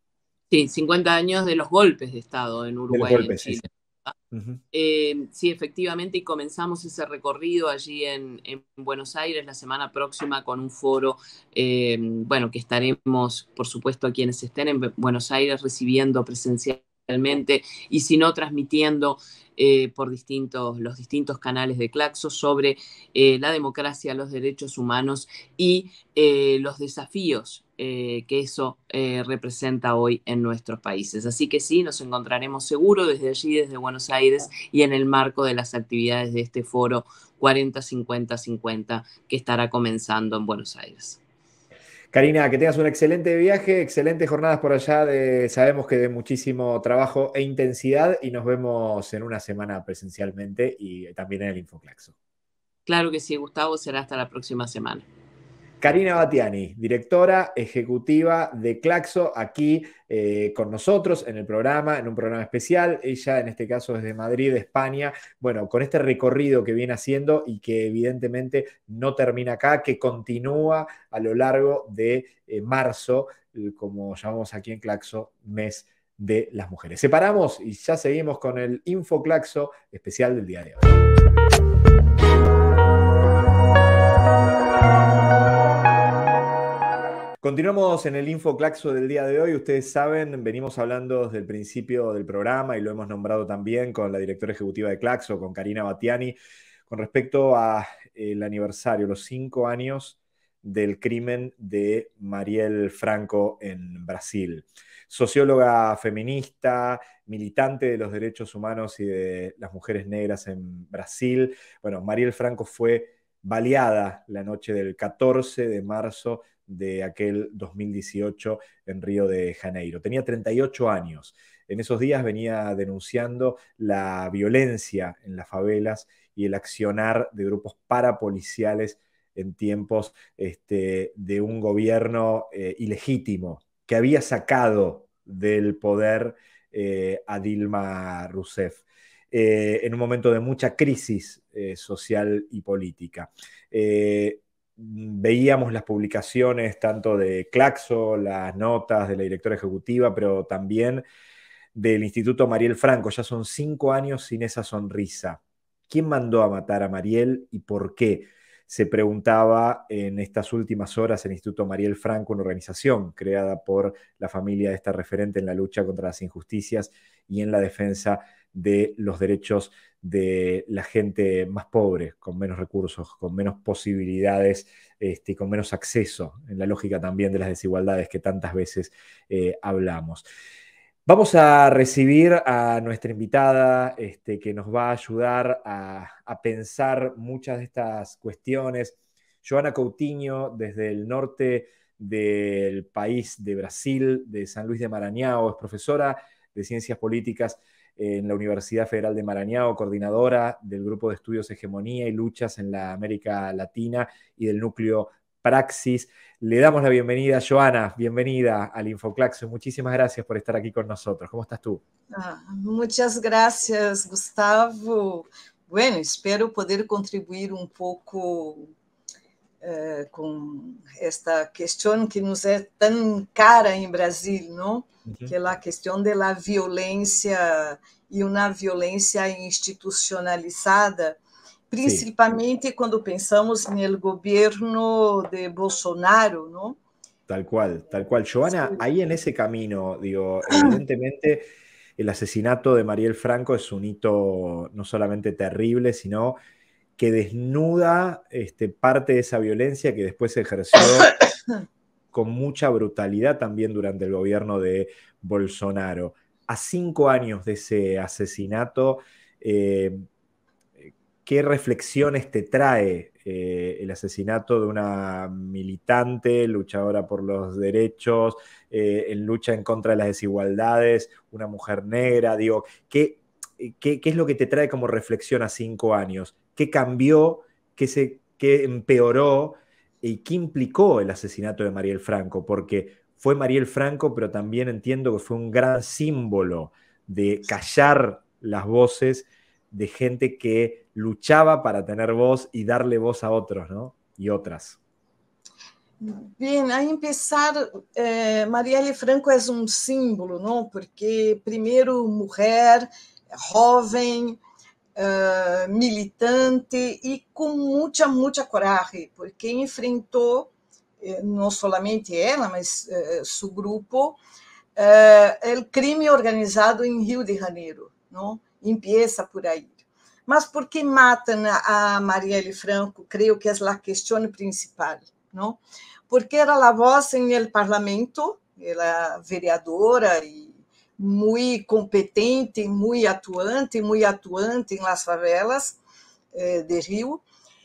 Sí, 50 años de los golpes de Estado en Uruguay y en Chile. Eh, sí. efectivamente, y comenzamos ese recorrido allí en, Buenos Aires la semana próxima con un foro, eh, bueno, que estaremos, por supuesto, a quienes estén en Buenos Aires recibiendo presencialmente y si no transmitiendo eh, por distintos, los distintos canales de Claxo sobre la democracia, los derechos humanos y los desafíos eh, que eso eh, representa hoy en nuestros países. Así que sí, nos encontraremos seguro desde allí, desde Buenos Aires y en el marco de las actividades de este foro 40-50-50 que estará comenzando en Buenos Aires. Karina, que tengas un excelente viaje, excelentes jornadas por allá, de, sabemos que de muchísimo trabajo e intensidad y nos vemos en una semana presencialmente y también en el Infoclaxo. Claro que sí, Gustavo, será hasta la próxima semana. Karina Batiani, directora ejecutiva de Claxo, aquí eh, con nosotros en el programa, en un programa especial. Ella, en este caso, desde Madrid, España. Bueno, con este recorrido que viene haciendo y que evidentemente no termina acá, que continúa a lo largo de eh, marzo, como llamamos aquí en Claxo, mes de las mujeres. Separamos y ya seguimos con el Infoclaxo especial del día de hoy. Continuamos en el Infoclaxo del día de hoy. Ustedes saben, venimos hablando desde el principio del programa y lo hemos nombrado también con la directora ejecutiva de Claxo, con Karina Batiani, con respecto al aniversario, los cinco años del crimen de Mariel Franco en Brasil. Socióloga feminista, militante de los derechos humanos y de las mujeres negras en Brasil. Bueno, Mariel Franco fue baleada la noche del 14 de marzo de aquel 2018 en Río de Janeiro. Tenía 38 años. En esos días venía denunciando la violencia en las favelas y el accionar de grupos parapoliciales en tiempos este, de un gobierno eh, ilegítimo que había sacado del poder eh, a Dilma Rousseff. Eh, en un momento de mucha crisis social y política. Veíamos las publicaciones tanto de Claxo, las notas de la directora ejecutiva, pero también del Instituto Mariel Franco. Ya son cinco años sin esa sonrisa. ¿Quién mandó a matar a Mariel y por qué? se preguntaba en estas últimas horas el Instituto Mariel Franco, una organización creada por la familia de esta referente en la lucha contra las injusticias y en la defensa de los derechos de la gente más pobre, con menos recursos, con menos posibilidades este, con menos acceso, en la lógica también de las desigualdades que tantas veces eh, hablamos. Vamos a recibir a nuestra invitada este, que nos va a ayudar a, pensar muchas de estas cuestiones. Joana Coutinho, desde el norte del país de Brasil, de San Luis de Maranhão, es profesora de Ciencias Políticas en la Universidad Federal de Maranhão, coordinadora del Grupo de Estudios Hegemonía y Luchas en la América Latina y del núcleo Praxis. Le damos la bienvenida, Joana, bienvenida al Infoclaxo. Muchísimas gracias por estar aquí con nosotros. ¿Cómo estás tú? Ah, muchas gracias, Gustavo. Bueno, espero poder contribuir un poco eh, con esta cuestión que nos es tan cara en Brasil, ¿no? que é a questão da violência e uma violência institucionalizada, principalmente Sim. quando pensamos no governo de Bolsonaro, não? Tal cual, tal cual. Joana, sí. ahí en ese camino, digo, evidentemente el asesinato de Mariel Franco es un hito no solamente terrible, sino que desnuda este, parte de esa violencia que después se ejerció con mucha brutalidad también durante el gobierno de Bolsonaro. A cinco años de ese asesinato, eh, ¿qué reflexiones te trae eh, el asesinato de una militante, luchadora por los derechos, eh, en lucha en contra de las desigualdades, una mujer negra? Digo, ¿qué, qué, es lo que te trae como reflexión a cinco años? ¿Qué cambió? ¿Qué, se, qué empeoró? y qué implicó el asesinato de Mariel Franco, porque fue Mariel Franco, pero también entiendo que fue un gran símbolo de callar las voces de gente que luchaba para tener voz y darle voz a otros, ¿no? Y otras. Bien, a empezar, eh, Marielle Franco es un símbolo, ¿no? Porque primero mujer, joven, uh, militante e com muita, muita coragem, porque enfrentou eh, não somente ela, mas uh, seu grupo, uh, o crime organizado em Rio de Janeiro, não? Empieza por aí. Mas por que matam a Marielle Franco? Creio que é a questão principal, não? Porque era a voz em el parlamento, ela vereadora e muito competente, muito atuante, muito atuante em las favelas eh, de Rio.